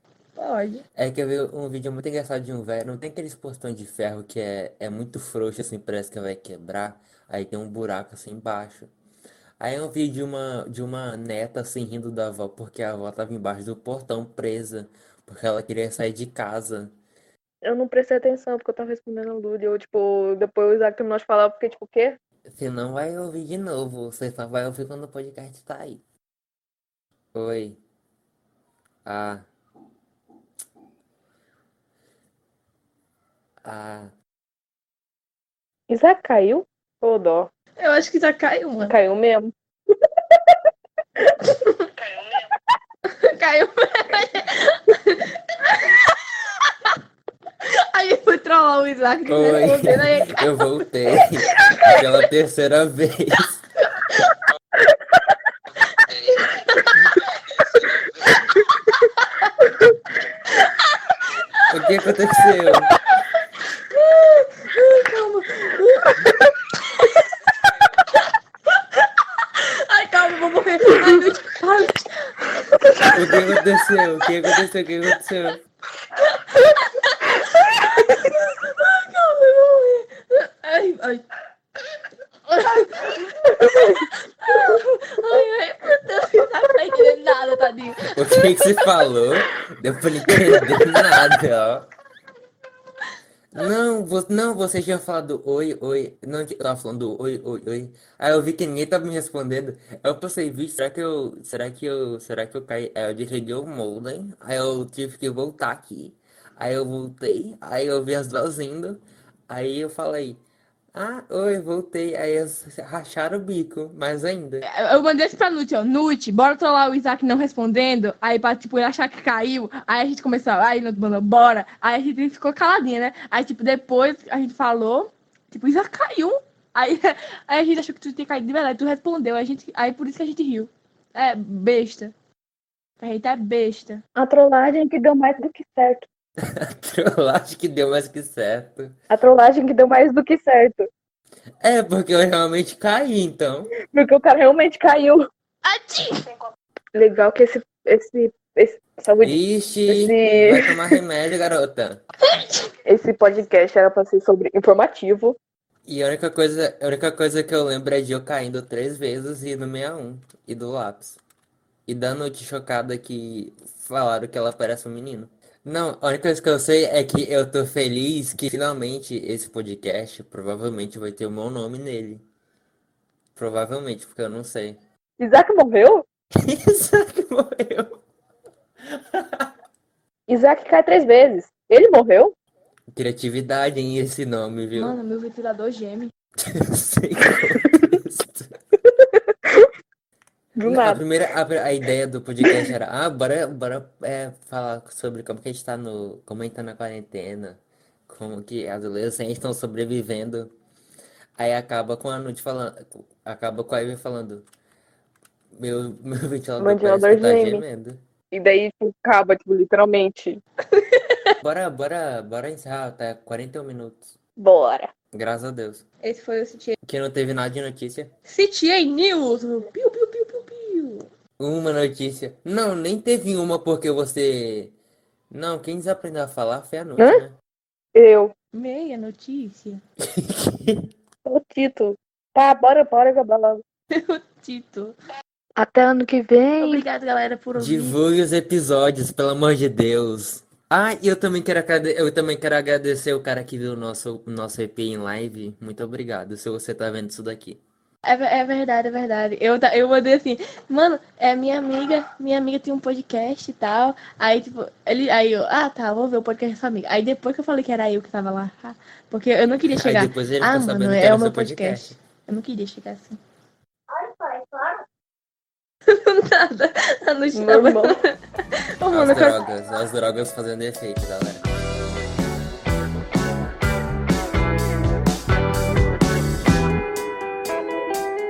Pode. É que eu vi um vídeo muito engraçado de um velho. Não tem aqueles portões de ferro que é, é muito frouxo, assim, parece que vai quebrar. Aí tem um buraco assim embaixo. Aí eu vi de uma, de uma neta assim rindo da avó, porque a avó tava embaixo do portão presa, porque ela queria sair de casa. Eu não prestei atenção porque eu tava respondendo o Lula. Eu, tipo, depois o Isaac terminou de falar, eu fiquei tipo, o quê? Você não vai ouvir de novo, você só vai ouvir quando o podcast tá aí. Oi. Ah. Ah. Isaac caiu? Ô, dó. Eu acho que já caiu, mano. Caiu mesmo. Caiu. aí eu fui trollar o Isaac né? Oi. respondendo aí. Eu voltei pela terceira vez. O que aconteceu? Calma. Ai, calma, eu vou morrer. Ai, meu Deus. Ai, O que aconteceu? O que aconteceu? O que aconteceu? calma, eu vou morrer. Ai, ai. Ai, ai, meu Deus, não tá entendendo nada, tadinho. O que que você falou? Deu pra entender nada, ó. Não, vo não, você tinha falado oi, oi. Não, eu tava falando oi, oi, oi. Aí eu vi que ninguém tava me respondendo. Aí eu pensei, vixe, será que eu. Será que eu. Será que eu caí? Aí eu desliguei o modem. Aí eu tive que voltar aqui. Aí eu voltei. Aí eu vi as duas indo. Aí eu falei, ah, oi, voltei. Aí eles racharam o bico, mais ainda. Eu mandei isso pra Nute, ó. Nute, bora trollar o Isaac não respondendo. Aí pra, tipo, ele achar que caiu. Aí a gente começou, aí Nute mandou, bora. Aí a gente ficou caladinha, né? Aí, tipo, depois a gente falou, tipo, Isaac caiu. Aí, aí a gente achou que tu tinha caído de verdade, tu respondeu. Aí, a gente, aí por isso que a gente riu. É, besta. A gente é besta. A trollagem que deu mais do que certo. Eu acho que deu mais que certo. A trollagem que deu mais do que certo. É, porque eu realmente caí, então. Porque o cara realmente caiu. Ati! Legal que esse. esse, esse saúde. Ixi, Esse, vai tomar remédio, garota. esse podcast era pra ser sobre informativo. E a única coisa, a única coisa que eu lembro é de eu caindo três vezes e no 61. E do lápis. E da noite chocada que falaram que ela parece um menino. Não, a única coisa que eu sei é que eu tô feliz que finalmente esse podcast provavelmente vai ter o meu nome nele. Provavelmente, porque eu não sei. Isaac morreu? Isaac morreu. Isaac cai três vezes. Ele morreu? Criatividade em esse nome, viu? Mano, meu ventilador geme. Sem contexto. Do A nada. primeira, a, pri- a ideia do podcast era, ah, bora, bora é, falar sobre como que a gente tá no, como a gente tá na quarentena, como que adolescentes estão sobrevivendo. Aí acaba com a Nude falando, acaba com a Ivy falando, meu, meu ventilador Ventilador parece que tá geme. gemendo. E daí, tipo, acaba, tipo, literalmente. Bora, bora, bora encerrar, tá 41 minutos. Bora. Graças a Deus. Esse foi o CTA. Que não teve nada de notícia. CTA News. Piu, piu, piu, piu, piu. Uma notícia. Não, nem teve uma porque você. Não, quem desaprendeu a falar foi a Nude, Hã? né? Eu. Meia notícia. né? O título. Tá, bora, bora acabar logo. Tito. Até ano que vem. Obrigado, galera, por ouvir. Divulgue os episódios, pelo amor de Deus. Ah, e eu também quero agrade- eu também quero agradecer o cara que viu o nosso o nosso EP em live. Muito obrigado, se você tá vendo isso daqui. É, ve- é verdade, é verdade. Eu, ta- eu mandei assim, mano, é minha amiga, minha amiga tem um podcast e tal. Aí, tipo, ele, aí eu, ah, tá, vou ver o podcast da sua amiga. Aí depois que eu falei que era eu que tava lá, ah, porque eu não queria Aí chegar. depois ele ficou Ah, mano, sabendo que é era o seu meu podcast. Eu não queria chegar assim. Nada. A noite tava. Normal. Ô, mano, As eu quero- drogas, as drogas fazendo efeito, galera.